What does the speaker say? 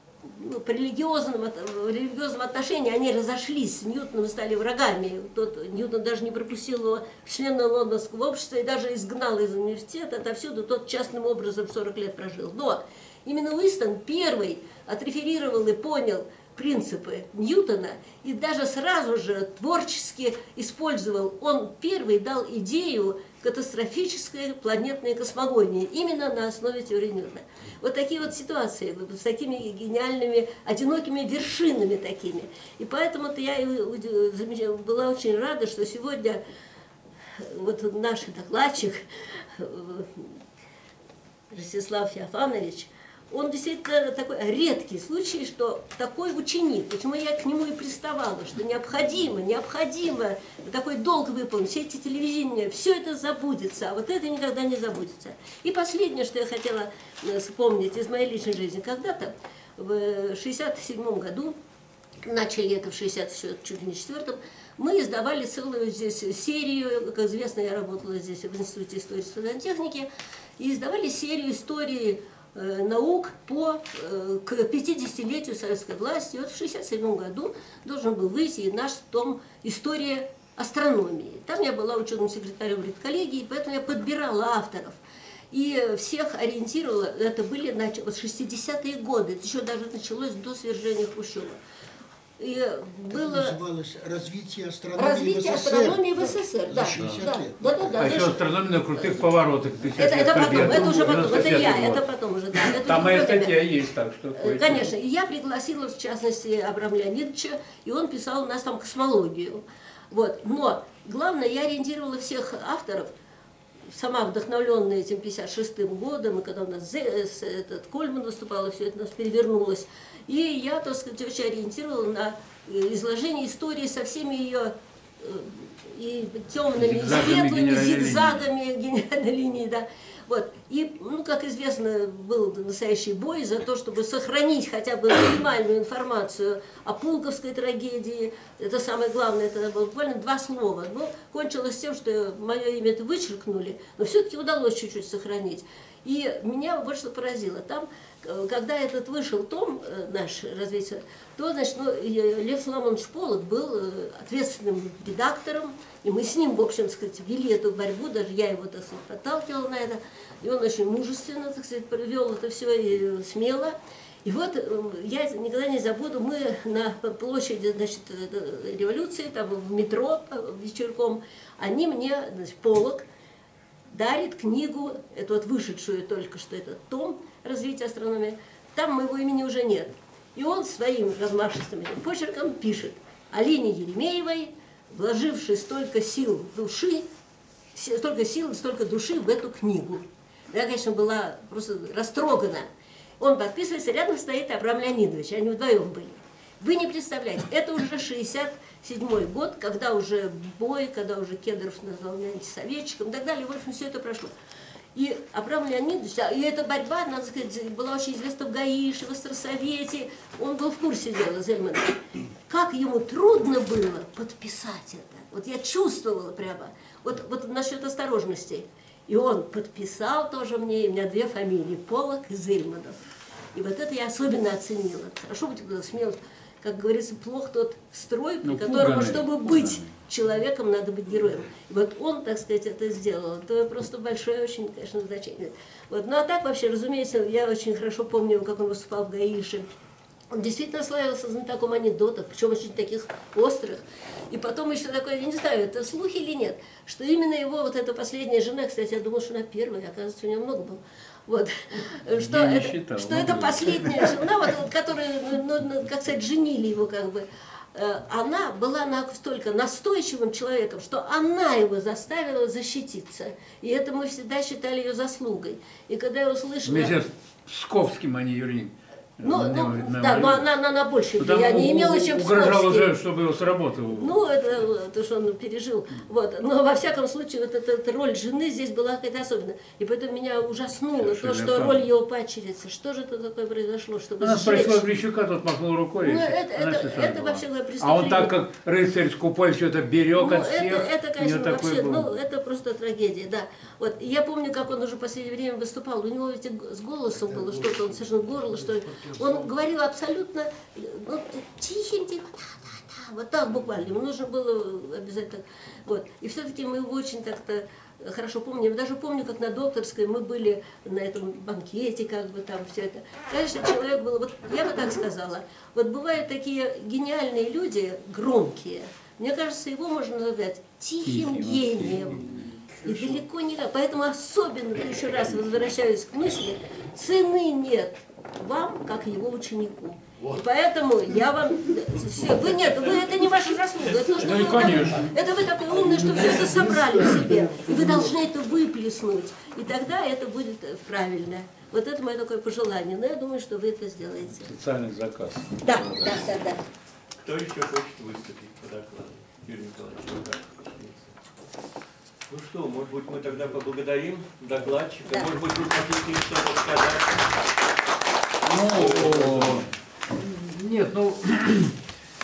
ну, по религиозным, религиозным отношениям они разошлись с Ньютоном, стали врагами. Тот, Ньютон даже не пропустил его в члена лондонского общества и даже изгнал из университета отовсюду. Тот частным образом 40 лет прожил. Но именно Уистон первый отреферировал и понял принципы Ньютона и даже сразу же творчески использовал. Он первый дал идею катастрофической планетной космогонии именно на основе теории Ньютона. Вот такие вот ситуации, с такими гениальными, одинокими вершинами такими. И поэтому-то я была очень рада, что сегодня вот наш докладчик Ростислав Феофанович, он действительно такой редкий случай, что такой ученик, почему я к нему и приставала, что необходимо, необходимо такой долг выполнить, все эти телевидения, все это забудется, а вот это никогда не забудется. И последнее, что я хотела э, вспомнить из моей личной жизни, когда-то в 67 году, начали это в 64 чуть ли не четвертом, мы издавали целую здесь серию, как известно, я работала здесь в Институте истории и техники, и издавали серию истории наук по, э, к 50-летию советской власти. И вот в 1967 году должен был выйти наш том «История астрономии». Там я была ученым секретарем редколлегии, поэтому я подбирала авторов. И всех ориентировала, это были вот 60-е годы, это еще даже началось до свержения Хрущева. И было... называлось развитие астрономии развитие в СССР. астрономии в СССР, да. Да, да, да, да, а еще астрономия на крутых поворотах. Это, это потом, это уже потом, это я, это потом уже, да. Это Там моя статья есть, так что... Конечно, и я пригласила, в частности, Абрама Леонидовича, и он писал у нас там космологию. Вот. Но главное, я ориентировала всех авторов, сама вдохновленная этим 56-м годом, и когда у нас этот Кольман выступал, и все это у нас перевернулось, и я, так сказать, очень ориентировала на э, изложение истории со всеми ее э, и темными, и светлыми зигзагами генеральной линии, да. Вот. И, ну, как известно, был настоящий бой за то, чтобы сохранить хотя бы минимальную информацию о Пулковской трагедии. Это самое главное, это было буквально два слова. Но кончилось тем, что мое имя это вычеркнули, но все-таки удалось чуть-чуть сохранить. И меня вот что поразило. Там Э, когда этот вышел том э, наш развитие, то, значит, ну, Лев Соломонович Полок был э, ответственным редактором, и мы с ним, в общем, сказать, вели эту борьбу, даже я его, так сказать, подталкивала на это, и он очень мужественно, так сказать, провел это все и смело. И вот я никогда не забуду, мы на площади значит, революции, там в метро вечерком, они мне, значит, Полок, дарит книгу, эту вот вышедшую только что этот том, развития астрономии, там моего имени уже нет. И он своим размашистым этим почерком пишет Алине Еремеевой, вложившей столько сил души, столько сил, столько души в эту книгу. Я, конечно, была просто растрогана. Он подписывается, рядом стоит Абрам Леонидович, они вдвоем были. Вы не представляете, это уже 67 год, когда уже бой, когда уже Кедров назвал меня антисоветчиком и так далее. В общем, все это прошло. И Абрам Леонидович, и эта борьба, надо сказать, была очень известна в ГАИШе, в Остросовете, он был в курсе дела, Зельмана. Как ему трудно было подписать это. Вот я чувствовала прямо, вот, вот насчет осторожности. И он подписал тоже мне, и у меня две фамилии, Полок и Зельманов. И вот это я особенно оценила. Хорошо быть смелым. Как говорится, плох тот строй, при Ну, котором, пуганый, чтобы быть человеком, надо быть героем. И вот он, так сказать, это сделал. Это просто большое очень, конечно, значение. Вот. Ну а так вообще, разумеется, я очень хорошо помню, как он выступал в Гаише. Он действительно славился знатоком анекдотов, причем очень таких острых. И потом еще такое, я не знаю, это слухи или нет, что именно его вот эта последняя жена, кстати, я думала, что она первая, оказывается, у него много было. Вот. Что, Я это, считал, что ну, это последняя жена, вот, вот, которая, ну, ну, как сказать, женили его как бы. Э, Она была настолько настойчивым человеком, что она его заставила защититься. И это мы всегда считали ее заслугой. И когда я услышала... Вместе с Псковским, а не. Ну, на- ну, на- да, но она, она на большее Ну, там влияние у- имела, чем Угрожал уже, чтобы его с работы уволили. Ну, это то, что он пережил. Вот. Но во всяком случае, вот эта, эта роль жены здесь была какая-то особенная. И поэтому меня ужаснуло то, Совершенно что правда. роль его падчерицы. Что же это такое произошло, чтобы Она сжечь? спросила Грищука, тот махнул рукой. Ну, это, она это, это вообще говоря, А он преступление. так как рыцарь скупой все это берег Ну, от всех. это, это, конечно, вообще, был. ну, это просто трагедия, да. Вот, я помню, как он уже в последнее время выступал, у него ведь с голосом было что-то, он совершенно горло, что. Он говорил абсолютно, ну, тихим, тихо, да, да, да, вот так буквально, ему нужно было обязательно, вот. И все-таки мы его очень так-то хорошо помним. Я даже помню, как на докторской мы были на этом банкете, как бы там все это. Конечно, человек был, вот я бы так сказала, вот бывают такие гениальные люди, громкие, мне кажется, его можно назвать тихим Тихим, гением. И далеко не так. Поэтому особенно, еще раз возвращаюсь к мысли, цены нет вам, как его ученику. И поэтому я вам... Все, вы нет, вы, это не ваша заслуга. Это, что Ну вы конечно. это вы такой умный, что все это собрали в себе. И вы должны это выплеснуть. И тогда это будет э, правильно. Вот это мое такое пожелание. Но я думаю, что вы это сделаете. Специальный заказ. Да, да, да, да. Кто еще хочет выступить по докладу? Юрий Николаевич, как? Ну что, может быть, мы тогда поблагодарим докладчика? Да. Может быть, вы хотите что-то сказать? Ну, нет, ну,